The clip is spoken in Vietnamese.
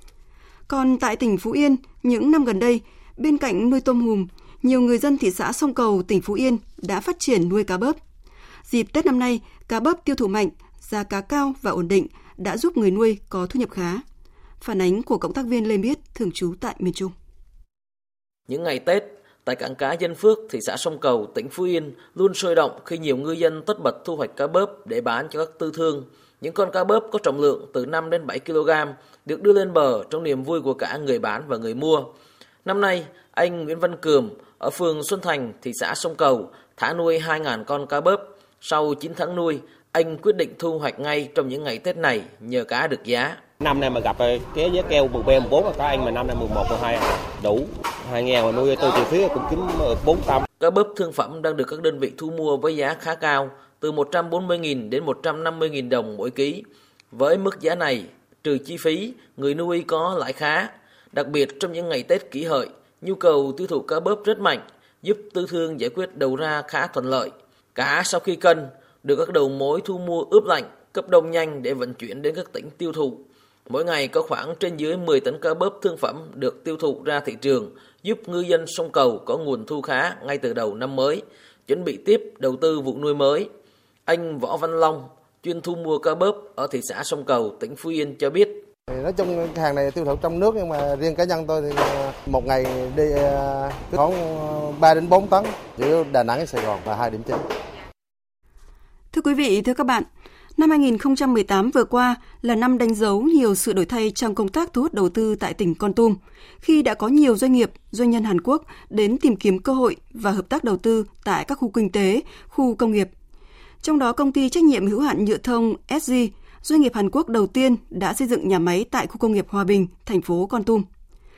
Còn tại tỉnh Phú Yên, những năm gần đây, bên cạnh nuôi tôm hùm, nhiều người dân thị xã Sông Cầu, tỉnh Phú Yên đã phát triển nuôi cá bớp. Dịp Tết năm nay, cá bớp tiêu thụ mạnh, giá cá cao và ổn định đã giúp người nuôi có thu nhập khá. Phản ánh của cộng tác viên Lê Biết, thường trú tại miền Trung. Những ngày Tết, tại cảng cá Dân Phước, thị xã Sông Cầu, tỉnh Phú Yên luôn sôi động khi nhiều ngư dân tất bật thu hoạch cá bớp để bán cho các tư thương. Những con cá bớp có trọng lượng từ 5 đến 7 kg được đưa lên bờ trong niềm vui của cả người bán và người mua. Năm nay, anh Nguyễn Văn Cường ở phường Xuân Thành, thị xã Sông Cầu thả nuôi 2.000 con cá bớp. Sau 9 tháng nuôi, anh quyết định thu hoạch ngay trong những ngày Tết này nhờ cá được giá. Năm nay mà gặp cái giá keo 10 14 là có anh mà năm nay 11 12 đủ. Hai ngàn mà nuôi tôi từ phía cũng kiếm 400. Cá bớp thương phẩm đang được các đơn vị thu mua với giá khá cao, từ 140.000 đến 150.000 đồng mỗi ký. Với mức giá này, trừ chi phí, người nuôi có lãi khá. Đặc biệt trong những ngày Tết kỷ hợi, nhu cầu tiêu thụ cá bớp rất mạnh, giúp tư thương giải quyết đầu ra khá thuận lợi. Cá sau khi cân được các đầu mối thu mua ướp lạnh, cấp đông nhanh để vận chuyển đến các tỉnh tiêu thụ. Mỗi ngày có khoảng trên dưới 10 tấn cá bớp thương phẩm được tiêu thụ ra thị trường, giúp ngư dân sông Cầu có nguồn thu khá ngay từ đầu năm mới, chuẩn bị tiếp đầu tư vụ nuôi mới. Anh Võ Văn Long, chuyên thu mua cá bớp ở thị xã sông Cầu, tỉnh Phú Yên cho biết. Nói chung hàng này tiêu thụ trong nước nhưng mà riêng cá nhân tôi thì à, một ngày đi à, khoảng 3 đến 4 tấn giữa Đà Nẵng Sài Gòn là hai điểm chính. Thưa quý vị, thưa các bạn, năm 2018 vừa qua là năm đánh dấu nhiều sự đổi thay trong công tác thu hút đầu tư tại tỉnh Con Tum, khi đã có nhiều doanh nghiệp, doanh nhân Hàn Quốc đến tìm kiếm cơ hội và hợp tác đầu tư tại các khu kinh tế, khu công nghiệp. Trong đó, công ty trách nhiệm hữu hạn nhựa thông SG, doanh nghiệp Hàn Quốc đầu tiên đã xây dựng nhà máy tại khu công nghiệp Hòa Bình, thành phố Con Tum.